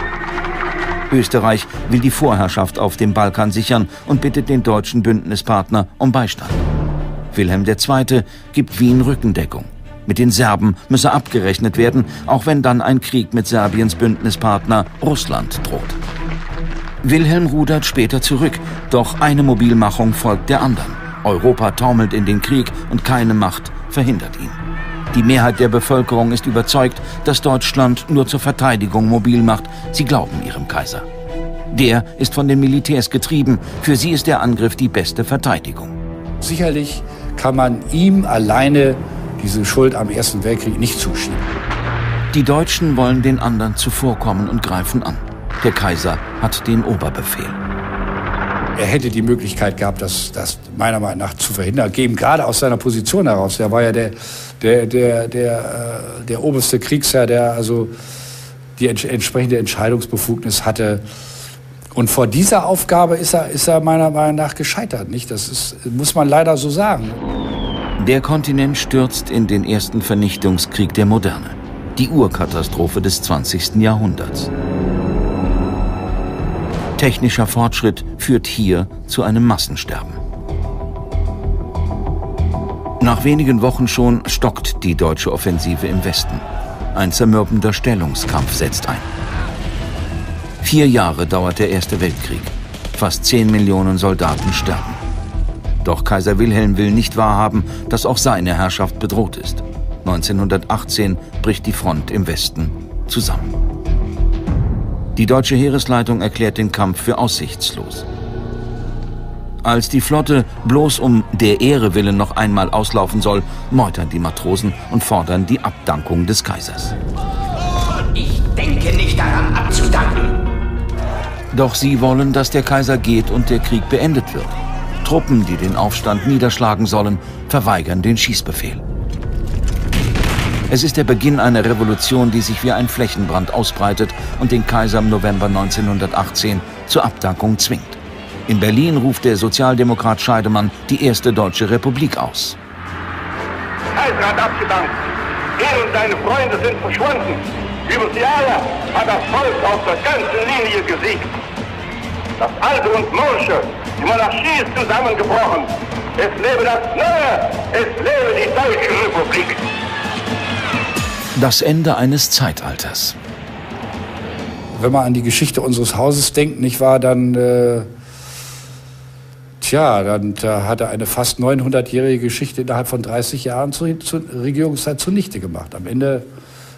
Österreich will die Vorherrschaft auf dem Balkan sichern und bittet den deutschen Bündnispartner um Beistand. Wilhelm II. gibt Wien Rückendeckung. Mit den Serben müsse abgerechnet werden, auch wenn dann ein Krieg mit Serbiens Bündnispartner Russland droht. Wilhelm rudert später zurück, doch eine Mobilmachung folgt der anderen. Europa taumelt in den Krieg und keine Macht verhindert ihn. Die Mehrheit der Bevölkerung ist überzeugt, dass Deutschland nur zur Verteidigung mobil macht. Sie glauben ihrem Kaiser. Der ist von den Militärs getrieben. Für sie ist der Angriff die beste Verteidigung. Sicherlich kann man ihm alleine diese Schuld am Ersten Weltkrieg nicht zuschieben. Die Deutschen wollen den anderen zuvorkommen und greifen an. Der Kaiser hat den Oberbefehl. Er hätte die Möglichkeit gehabt, das, das meiner Meinung nach zu verhindern, geben gerade aus seiner Position heraus. Er war ja der, der, der, der, äh, der oberste Kriegsherr, der also die entsprechende Entscheidungsbefugnis hatte. Und vor dieser Aufgabe ist er, ist er meiner Meinung nach gescheitert. Nicht? Das ist, muss man leider so sagen. Der Kontinent stürzt in den ersten Vernichtungskrieg der Moderne. Die Urkatastrophe des 20. Jahrhunderts. Technischer Fortschritt führt hier zu einem Massensterben. Nach wenigen Wochen schon stockt die deutsche Offensive im Westen. Ein zermürbender Stellungskampf setzt ein. Vier Jahre dauert der Erste Weltkrieg. Fast zehn Millionen Soldaten sterben. Doch Kaiser Wilhelm will nicht wahrhaben, dass auch seine Herrschaft bedroht ist. 1918 bricht die Front im Westen zusammen. Die deutsche Heeresleitung erklärt den Kampf für aussichtslos. Als die Flotte bloß um der Ehre willen noch einmal auslaufen soll, meutern die Matrosen und fordern die Abdankung des Kaisers. Ich denke nicht daran abzudanken. Doch sie wollen, dass der Kaiser geht und der Krieg beendet wird. Truppen, die den Aufstand niederschlagen sollen, verweigern den Schießbefehl. Es ist der Beginn einer Revolution, die sich wie ein Flächenbrand ausbreitet und den Kaiser im November 1918 zur Abdankung zwingt. In Berlin ruft der Sozialdemokrat Scheidemann die erste deutsche Republik aus. Kaiser hat abgedankt. Er und seine Freunde sind verschwunden. Über die Jahre hat das Volk auf der ganzen Linie gesiegt. Das Alte und Morsche, die Monarchie ist zusammengebrochen. Es lebe das Neue, es lebe die Deutsche Republik. Das Ende eines Zeitalters. Wenn man an die Geschichte unseres Hauses denkt, nicht wahr, dann, äh, tja, dann da hat er eine fast 900-jährige Geschichte innerhalb von 30 Jahren zur zu Regierungszeit zunichte gemacht. Am Ende